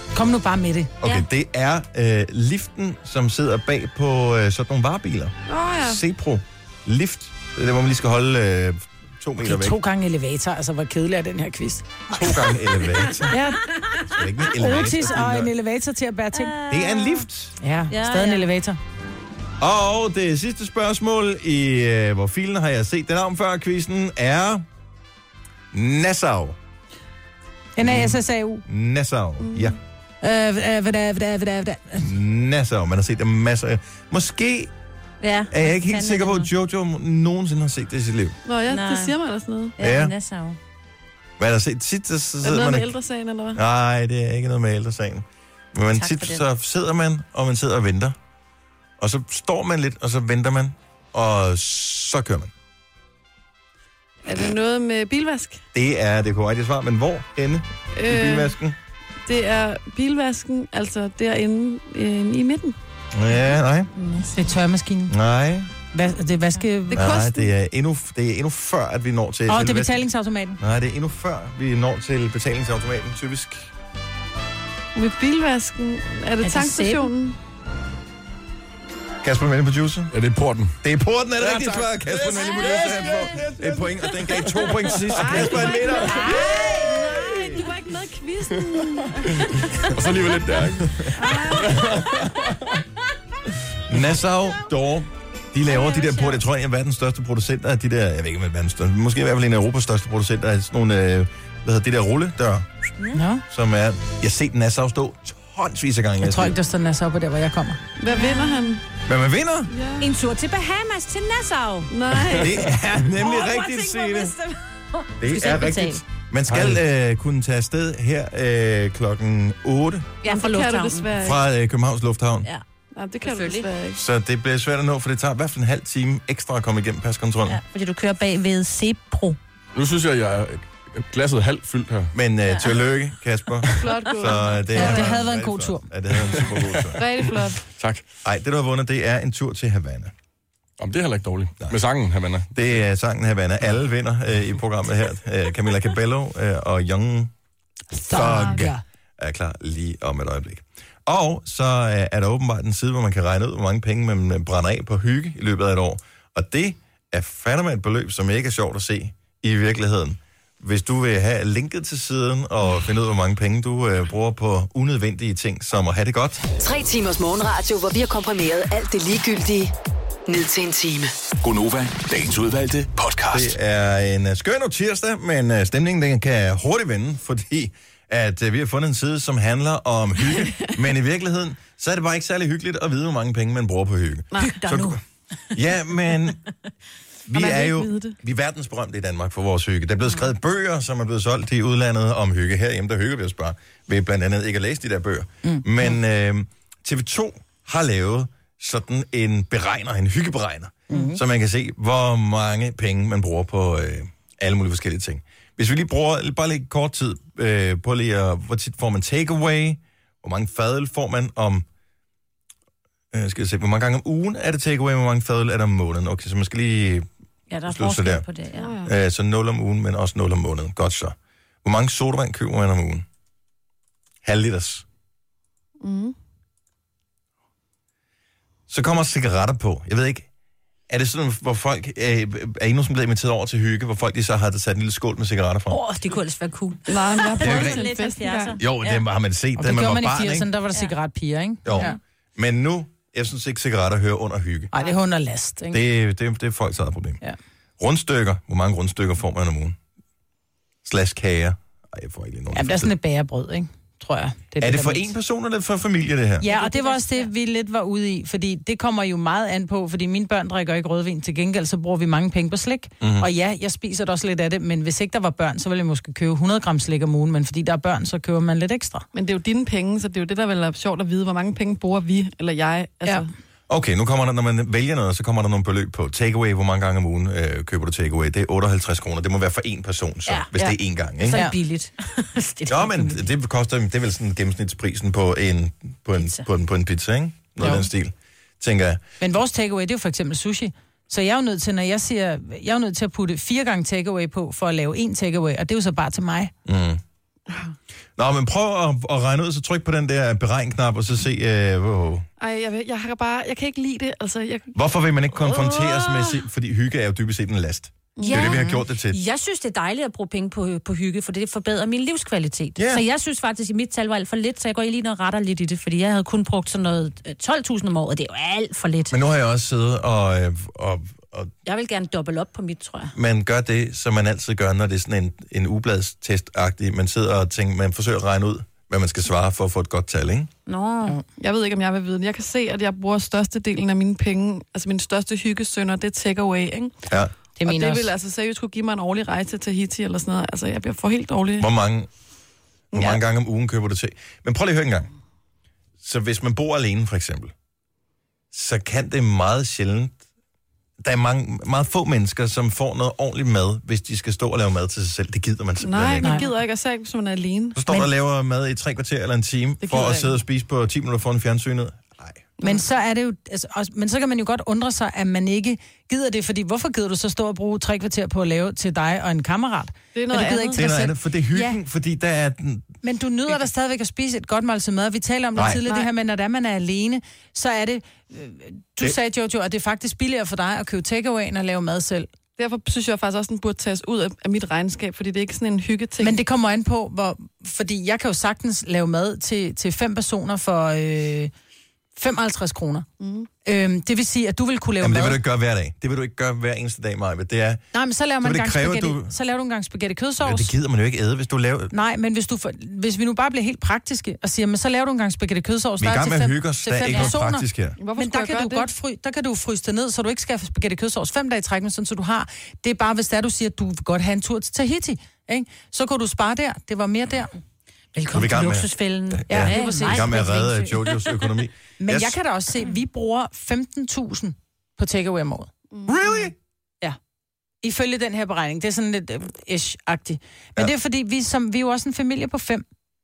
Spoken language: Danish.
Kom nu bare med det. okay. Ja. det er øh, liften, som sidder bag på øh, sådan nogle varebiler. Åh oh, ja. Cepro. Lift. Det er der, hvor man lige skal holde øh, to meter Det væk. er to gange elevator, altså hvor kedelig er den her quiz. to gange elevator. Ja, Det er ikke en Otis elevator. og en det er en- elevator til at bære ting. Det er en lift. Ja, Ja, stadig en ja. elevator. Og det sidste spørgsmål i øh, hvor filen har jeg set den om før quizzen er Nassau. N-A-S-S-A-U. Nassau. Ja, Øh, hvad hvad der, hvad der, hvad der, hvad der. Nassau. Man har set det masser af. Måske Ja. er jeg ikke helt Fanden sikker på, er at det Jojo nogensinde har set det i sit liv. Nå ja, Nej. det siger mig da sådan noget. nu. Ja, Ja. Nassau. Man har set tit, så Er det sidder noget med man... ældresagen, eller hvad? Nej, det er ikke noget med ældresagen. Men man Tak tit, for det. så sidder man, og man sidder og venter. Og så står man lidt, og så venter man. Og så kører man. Er det noget med bilvask? Det er det korrekte svar, men hvor henne i Øh. bilvasken? det er bilvasken, altså derinde øh, i midten. Ja, nej, Det er tørmaskinen. nej. Vas, det er vaske... Det er Nej, kosten. det er, endnu, det er endnu før, at vi når til... Åh, det selve- er betalingsautomaten. Nej, det er endnu før, vi når til betalingsautomaten, typisk. Med bilvasken, er det det tankstationen? Kasper Mellem Producer. Ja, det er porten. Det er porten, er det ja, rigtigt tak. svar? Kasper Mellem Producer, han får et point, og den gav to point til sidst. så Kasper er vinder. Nej, du var ikke med i quizzen. Og så alligevel lidt der, ikke? Nassau Dore. De laver de der porter, jeg tror, jeg er verdens største producenter af de der, jeg ved ikke, om det er verdens største, måske i hvert fald en af Europas største producenter af sådan nogle, øh, hvad hedder det der rulledør, Nå, som er, jeg har set Nassau stå tonsvis af gange. jeg tror ikke, der står Nasser på der, hvor jeg kommer. Hvad vinder han? Men man vinder. En tur til Bahamas, til Nassau. Nej. Det er nemlig Åh, oh, prøv at rigtigt, tænke på, Signe. hvis det- Det selv er rigtigt. Man skal øh, kunne tage afsted her øh, klokken 8 Ja, fra Det kan du lufthavnen. desværre ikke. fra øh, Københavns Lufthavn. Ja. Ja. Nej, det kan du Selvfølgelig. desværre ikke. Så det bliver svært at nå, for det tager i hvert fald en halv time ekstra at komme igennem paskontrollen. ja, Ja. fordi du kører bag ved Cepro. Nu synes jeg, jeg er glasset halvt fyldt her. Men øh, tillykke, Kasper. Flot gået. Så øh, det, Ja, er- det havde været en god flot. tur. Ja, det havde været en super god tur. Rigtig flot. Tak. Ej, det du har vundet, det er en tur til Havana. Om det er heller ikke dårligt. Nej. Med sangen, Havana. Det er sangen Havana. Alle vinder øh, i programmet her. Øh, Camilla Cabello øh, og Young Thug er klar lige om et øjeblik. Og så øh, er der åbenbart en side, hvor man kan regne ud, hvor mange penge man øh, brænder af på hygge i løbet af et år. Og det er fandme et beløb, som ikke er sjovt at se i virkeligheden. Hvis du vil have linket til siden og finde ud af, hvor mange penge du øh, bruger på unødvendige ting, som at have det godt, Tre timers morgenradio, hvor vi har komprimeret alt det ligegyldige ned til en time. Gonova, dagens udvalgte podcast. Det er en øh, skøn og tirsdag, men øh, stemningen den kan hurtigt vende, fordi at øh, vi har fundet en side, som handler om hygge. men i virkeligheden, så er det bare ikke særlig hyggeligt at vide, hvor mange penge man bruger på hygge. Nej. Så, ja, men vi man vil er ikke jo vide det. vi er verdensberømte i Danmark for vores hygge. Der er blevet skrevet bøger, som er blevet solgt i udlandet om hygge. Herhjemme, der hygger vi os bare ved blandt andet ikke at læse de der bøger. Mm. Men øh, TV2 har lavet sådan en beregner, en hyggeberegner, mm. Mhm. så man kan se, hvor mange penge man bruger på øh, alle mulige forskellige ting. Hvis vi lige bruger bare lidt kort tid øh, på lige at, hvor tit får man takeaway, hvor mange fadøl får man om Øh, skal jeg se, hvor mange gange om ugen er det takeaway, hvor mange fadøl er der om måneden? Okay, så man skal lige... Ja, der er Slut så der. forskel på det, Mm. ja. Øh, så 0 om ugen, men også 0 om måneden. Godt så. Hvor mange sodavand køber man om ugen? Mm. Halv liters. Mm. Så kommer cigaretter på. Jeg ved ikke, er det sådan, hvor folk... Øh, er I nogen, som bliver inviteret over til hygge, hvor folk de så har sat en lille skål med cigaretter fra? Åh, oh, det kunne ellers være cool. Nej, men jeg har er jo prøvet ikke til en rigtigt. fest engang. Jo, det har man set, Og da det man var gjorde man i barn, ikke? 80'erne, der var der cigaretpiger, ikke? Jo. Ja. Men nu, jeg synes ikke, cigaretter hører under hygge. Ej, det er under last, ikke? Det, det, det er folks eget problem. Mm. Ja. Rundstykker. Hvor mange rundstykker får man om ugen? Slash kager. Ej, jeg får ikke lige nogen. Jamen, der er sådan et bagerbrød, ikke? Tror jeg. er det Altså, der for mest- én person, eller er det for familie, det her? Ja, og det var også det, vi lidt var ude i, fordi det kommer jo meget an på, fordi mine børn drikker ikke rødvin. Til gengæld, så bruger vi mange penge på slik. Mhm. Mm-hmm. Og ja, jeg spiser da også lidt af det, men hvis ikke der var børn, så ville jeg måske købe 100 gram slik om ugen, men fordi der er børn, så køber man lidt ekstra. Men det er jo dine penge, så det er jo det, der vel er sjovt at vide, hvor mange penge bruger vi eller jeg. Altså, Ja. Okay, nu kommer der, når man vælger noget, så kommer der nogle beløb på. Takeaway, hvor mange gange om ugen øh, køber du takeaway? Det er 58 kroner. Det må være for én person, så, ja, Ja. hvis Ja. det er én gang. Ikke? Så er Ja. det billigt. det Nå, men det koster, det er vel sådan gennemsnitsprisen på en, på en, Pizza. på en, på en pizza, ikke? Noget af Jo. den stil, tænker jeg. Men vores takeaway, det er jo for eksempel sushi. Så jeg er jo nødt til, når jeg siger, jeg er jo nødt til at putte fire gange takeaway på, for at lave en takeaway, og det er jo så bare til mig. Nå, men prøv at, at regne ud, så tryk på den der beregnknap, og så se, øh, wow. ej, jeg, ved- jeg, har bare, jeg kan ikke lide det. Altså, jeg, hvorfor vil man ikke konfronteres med, si- fordi hygge er jo dybest set en last. Det er Ja. det, vi har gjort det til. Jeg synes, det er dejligt at bruge penge på, på hygge, for det forbedrer min livskvalitet. Ja. Så jeg synes faktisk, at mit tal var alt for lidt, så jeg går lige ind og retter lidt i det, fordi jeg havde kun brugt sådan noget øh, 12.000 om året, det er jo alt for lidt. Men Men... nu har jeg også siddet og, øh, og, og Jeg vil gerne dobbelt op på mit, tror jeg. man gør det, som man altid gør, når det er sådan en, en ubladstest-agtig. Man sidder og tænker, man forsøger at regne ud, hvad man skal svare for at få et godt tal, ikke? Nå, jeg ved ikke, om jeg vil vide det. Jeg kan se, at jeg bruger størstedelen af mine penge, altså min største hyggesønder, det er takeaway, ikke? Ja. Det Og mener det jeg vil også. altså seriøst kunne give mig en årlig rejse til Tahiti eller sådan noget. Altså, jeg bliver for helt dårlig. Hvor mange, hvor Ja. mange gange om ugen køber du til? Men prøv lige at høre en gang. Så hvis man bor alene, for eksempel, så kan det meget sjældent... Der er mange, meget få mennesker, som får noget ordentligt mad, hvis de skal stå og lave mad til sig selv. Det gider man simpelthen Nej, ikke. man gider ikke, og særligt, hvis man er alene. Så står men... Men- der og laver mad i tre kvarter eller en time, gider for jeg at ikke. sidde og spise på 10 minutter foran fjernsynet. Nej. Men så er det jo, altså, også, men så kan man jo godt undre sig, at man ikke gider det, fordi hvorfor gider du så stå og bruge tre kvarter på at lave til dig og en kammerat? Det er Og noget gider andet. ikke til Det dig er noget selv. andet, for det er hyggen, ja. fordi der er den, Men du nyder da stadigvæk at spise et godt måltid mad. Vi taler om det Nej. tidligere, Nej. det her med, når det er, man er alene, så er det... Øh, du Det- det... sagde, Jojo, at det er faktisk billigere for dig at købe takeaway end at lave mad selv. Derfor synes jeg faktisk også, den burde tages ud af, af mit regnskab, fordi det er ikke sådan en hyggeting. Men det kommer an på, hvor... Fordi jeg kan jo sagtens lave mad til, til fem personer for øh, 55 kroner. Mm. Øhm, det vil sige, at du vil kunne lave Jamen, det mad... vil du ikke gøre hver dag. Det vil du ikke gøre hver eneste dag, Maja. Det, er, Nej, men så laver, vil man en det gang kræve, at spaghetti, du- du... så laver du en gang spaghetti kødsovs. men det gider man jo ikke æde, hvis du laver... Nej, men hvis, du for, hvis vi nu bare bliver helt praktiske og siger, men så laver du en gang spaghetti kødsovs. Vi er der i gang til med at fem- hygge os. til Der er fem ikke noget personer. praktisk her. Hvorfor men skulle der jeg kan, gøre du det? godt fry, der kan du fryse det ned, så du ikke skal have spaghetti kødsovs fem dage i træk, men sådan, så du har... Det er bare, hvis det er, du siger, at du vil godt have en tur til Tahiti, ikke? så kunne du spare der. Det var mere der. Så er vi i velkommen gang til med- luksusfælden. Ja, Ja, lige præcis. I gang med at redde Ringsø. Jojos økonomi. Men yes. jeg kan da også se, at vi bruger 15.000 på takeaway om året. Really? Ifølge den her beregning. Det er sådan lidt øh, ish-agtigt. Men Ja. ja. det er fordi, vi, som, vi er jo også en familie på fem.